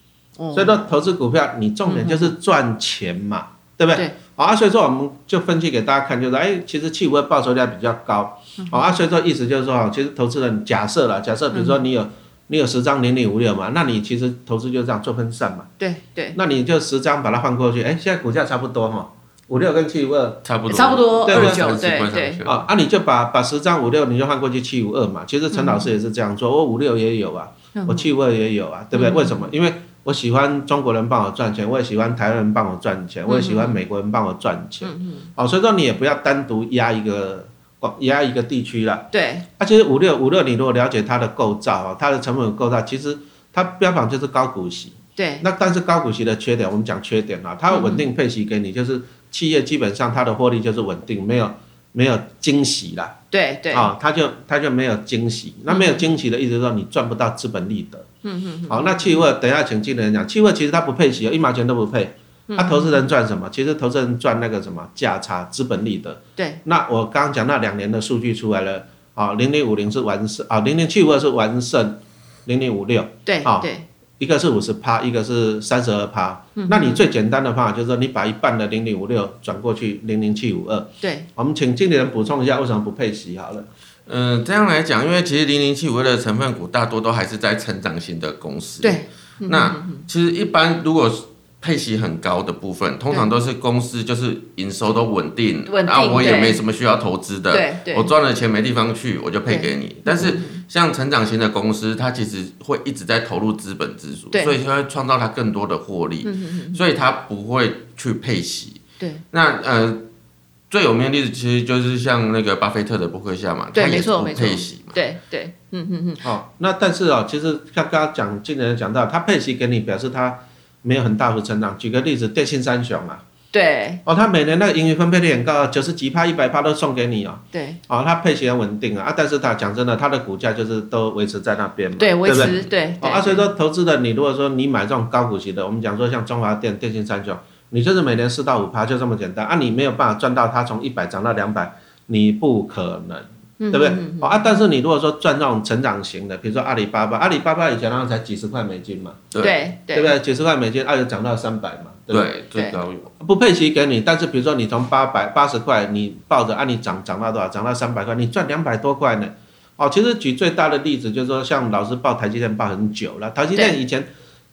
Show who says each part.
Speaker 1: 哦
Speaker 2: 所以说投资股票，你重点就是赚钱嘛，对不对？
Speaker 1: 对
Speaker 2: 好啊，所以说我们就分析给大家看，就是哎，其实七五二哦报酬率还比较高。好啊，所以说意思就是说，其实投资人假设了，假设比如说你有你有十张零零五六嘛，那你其实投资就这样做分散嘛，
Speaker 1: 对对，
Speaker 2: 那你就十张把它换过去，哎，现在股价差不多哈，五六跟七五二
Speaker 3: 差不多，
Speaker 1: 差不多
Speaker 2: 对
Speaker 1: 二
Speaker 2: 对
Speaker 1: 九，对
Speaker 3: 对
Speaker 1: 对，
Speaker 2: 啊，啊你就把把十张五六你就换过去七五二嘛，其实陈老师也是这样做，我五六也有啊，我七五二也有啊，对不对？为什么？因为我喜欢中国人帮我赚钱，我也喜欢台湾人帮我赚钱，我也喜欢美国人帮我赚钱，嗯哦，所以说你也不要单独压一个压一个地区啦。
Speaker 1: 对，
Speaker 2: 啊，其实五六五六，你如果了解它的构造啊，它的成本构造，其实它标榜就是高股息。
Speaker 1: 对，
Speaker 2: 那但是高股息的缺点，我们讲缺点啊，它稳定配息给你，就是企业基本上它的获利就是稳定，没有没有惊喜啦。
Speaker 1: 对，对，
Speaker 2: 啊、它就它就没有惊喜。那没有惊喜的意思是说你赚不到资本利得。嗯嗯。好，那期货等一下请经理人讲，期货其实它不配息哦，一毛钱都不配。那、投资人赚什么？其实投资人赚那个什么价差、资本利得。
Speaker 1: 对，
Speaker 2: 那我刚刚讲那两年的数据出来了，啊、零零五零是完胜，啊、零零七五二是完胜，零零五六，
Speaker 1: 对，
Speaker 2: 好
Speaker 1: 对，
Speaker 2: 一个是五十趴，一个是三十二趴。
Speaker 1: 嗯
Speaker 2: 那你最简单的方法就是说，你把一半的零零五六转过去零零七五二。
Speaker 1: 对，
Speaker 2: 我们请经理人补充一下，为什么不配息好了？
Speaker 3: 嗯，这样来讲，因为其实零零七五的成分股大多都还是在成长型的公司。
Speaker 1: 对。嗯
Speaker 3: 那其实一般如果配息很高的部分，通常都是公司就是营收都稳定，
Speaker 1: 稳定
Speaker 3: 啊，我也
Speaker 1: 对
Speaker 3: 没什么需要投资的，
Speaker 1: 对对
Speaker 3: 我赚了钱没地方去，我就配给你。但是像成长型的公司，它其实会一直在投入资本支出，
Speaker 1: 对嗯
Speaker 3: 所以它会创造它更多的获利，所以它不会去配息。
Speaker 1: 对，
Speaker 3: 那呃。最有名的例子其实就是像那个巴菲特的伯克夏嘛，
Speaker 1: 对
Speaker 3: 他也
Speaker 1: 没
Speaker 3: 是
Speaker 1: 错
Speaker 3: 不
Speaker 1: 没错
Speaker 3: 配息嘛，
Speaker 1: 对，对，嗯
Speaker 2: 哦，那但是哦，其实像刚刚讲经理人讲到，他配息给你表示他没有很大幅成长。举个例子，电信三雄啊，
Speaker 1: 对，
Speaker 2: 哦，他每年那个盈余分配率很高，九十几趴、一百趴都送给你哦。
Speaker 1: 对，
Speaker 2: 哦，它配息很稳定啊，啊，但是它讲真的，它的股价就是都维持在那边嘛，
Speaker 1: 对，维
Speaker 2: 不对？
Speaker 1: 持，对，
Speaker 2: 哦，
Speaker 1: 对
Speaker 2: 啊，所以说投资的你如果说你买这种高股息的，我们讲说像中华电、电信三雄，你就是每年四到五趴，就这么简单啊，你没有办法赚到它从一百涨到两百，你不可能。
Speaker 1: 嗯
Speaker 2: 对不对？哦啊，但是你如果说赚那种成长型的，比如说阿里巴巴，阿里巴巴以前好像才几十块美金嘛，
Speaker 1: 对，
Speaker 2: 对不对？几十块美金，啊，就涨到三百嘛，对不对
Speaker 3: 对，最高有
Speaker 2: 不配息给你，但是比如说你从八百八十块，你抱着啊按、你涨涨到多少？涨到三百块，你赚两百多块呢。哦，其实举最大的例子就是说，像老师抱台积电抱很久了，台积电以前